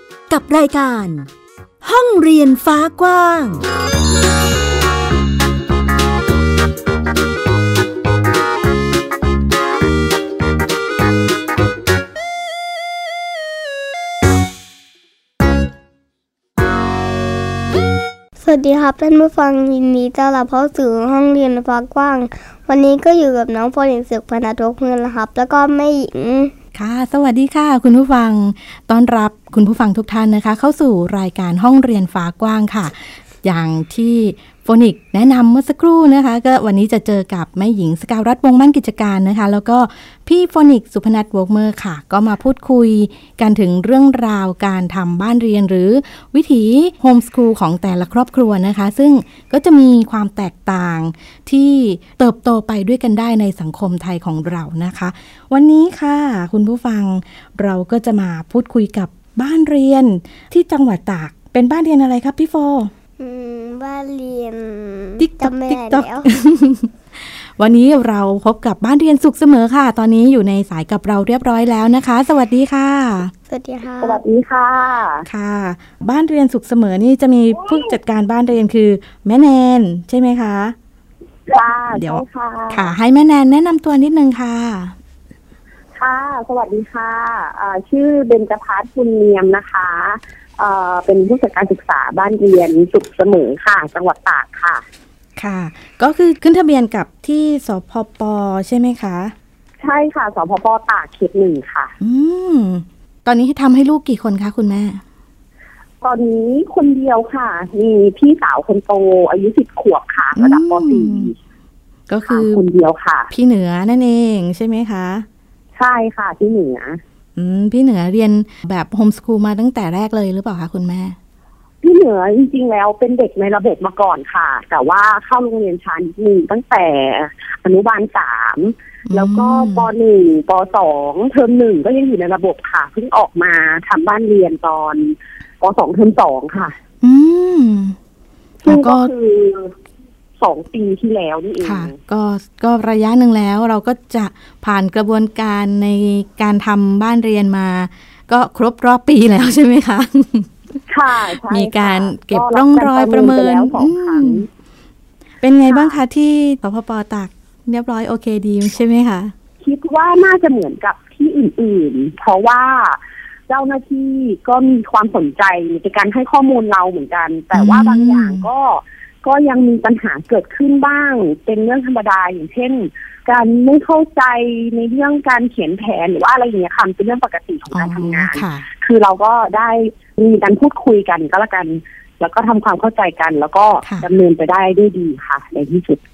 กับรายการ ห้องเรียนฟ้ากว้าง สวัสดีครับท่านผู้ฟังยินดีต้อนรับเข้าสู่ห้องเรียนฟ้ากว้าง วันนี้ก็อยู่กับน้องพลินศึกพนาทกเงินนะครับ แล้วก็แม่หญิง ค่ะ สวัสดีค่ะ คุณผู้ฟัง ต้อนรับคุณผู้ฟังทุกท่านนะคะ เข้าสู่รายการห้องเรียนฟ้ากว้างค่ะ อย่างที่โฟนิกแนะนำเมื่อสักครู่นะคะ ก็วันนี้จะเจอกับแม่หญิงสกาวรัฐวงศ์มั่นกิจการนะคะ แล้วก็พี่โฟนิกสุพนัทวงเมอร์ค่ะ ก็มาพูดคุยกันถึงเรื่องราวการทำบ้านเรียนหรือวิถีโฮมสคูลของแต่ละครอบครัวนะคะ ซึ่งก็จะมีความแตกต่างที่เติบโตไปด้วยกันได้ในสังคมไทยของเรานะคะ วันนี้ค่ะคุณผู้ฟังเราก็จะมาพูดคุยกับบ้านเรียนที่จังหวัดตาก เป็นบ้านเรียนอะไรครับพี่โฟ อืมบ้านเรียน TikTok จำไม่ได้ TikTok แล้ว วันนี้เราพบกับบ้านเรียนสุขเสมอค่ะ ตอนนี้อยู่ในสายกับเราเรียบร้อยแล้วนะคะ สวัสดีค่ะ สวัสดีค่ะ สวัสดีค่ะ ค่ะ บ้านเรียนสุขเสมอนี่จะมีผู้จัดการบ้านเรียนคือ แม่แนนใช่ไหมคะ ค่ะ เดี๋ยว ใช่ค่ะ ค่ะ ให้แม่แนนแนะนำตัวนิดนึงค่ะ ค่ะ สวัสดีค่ะอ่าชื่อเบญจพัฒน์คุณเนียมนะคะเอ่อเป็นผู้จัดการศึกษาบ้านเรียนสุขเสมอค่ะ จังหวัดตากค่ะ ค่ะ ก็คือขึ้นทะเบียนกับที่สพปใช่ไหมคะ ใช่ค่ะ สพปตากเขตหนึ่งค่ะ อืม ตอนนี้ทำให้ลูกกี่คนคะคุณแม่ ตอนนี้คนเดียวค่ะ มีพี่สาวคนโตอายุสิบขวบค่ะ ระดับป อืม สี่ ก็ ค่ะ คือ คนเดียวค่ะ พี่เหนือนั่นเองใช่ไหมคะ ใช่ค่ะที่เหนือ อืม พี่เหนือเรียนแบบโฮมสคูลมาตั้งแต่แรกเลยหรือเปล่าคะคุณแม่ พี่เหนือจริงๆแล้วเป็นเด็กในระบบมาก่อนค่ะ แต่ว่าเข้าโรงเรียนชั้นหนึ่งตั้งแต่อนุบาลสาม แล้วก็ปหนึ่งปสองเทอมหนึ่งก็ยังอยู่ในระบบค่ะเพิ่งออกมาทำบ้านเรียนตอนปสองเทอมสองค่ะ อืม ซึ่ แล้ ง วก็ ก็คือสองปีที่แล้วนี่เอง ค่ะ ก็ก็ระยะหนึ่งแล้วเราก็จะผ่านกระบวนการในการทำบ้านเรียนมา ก็ครบรอบปีแล้วใช่ไหมคะ ค่ะใช่ค่ะ มีการเก็บ บ ร่องรอยประเมิน การประเมินไปแล้วสองครั้ง อืม เป็นไงบ้างคะ ค่ะ ที่สพปตากเรียบร้อยโอเคดีใช่ไหมคะ คิดว่าน่าจะเหมือนกับที่อื่นๆ เพราะว่าเจ้าหน้าที่ก็มีความสนใจในการให้ข้อมูลเราเหมือนกัน แต่ว่า อืม บางอย่างก็ก็ยังมีปัญหาเกิดขึ้นบ้าง เป็นเรื่องธรรมดาอย่างเช่น การไม่เข้าใจในเรื่องการเขียนแผนหรือว่าอะไรอย่างเงี้ยค่ะมันเป็นเรื่องปกติของการทำงาน ค่ะ คือเราก็ได้มีการพูดคุยกันก็แล้วกัน แล้วก็ทำความเข้าใจกัน แล้วก็ ค่ะ ดำเนินไปได้ด้วยดีค่ะ ในที่สุด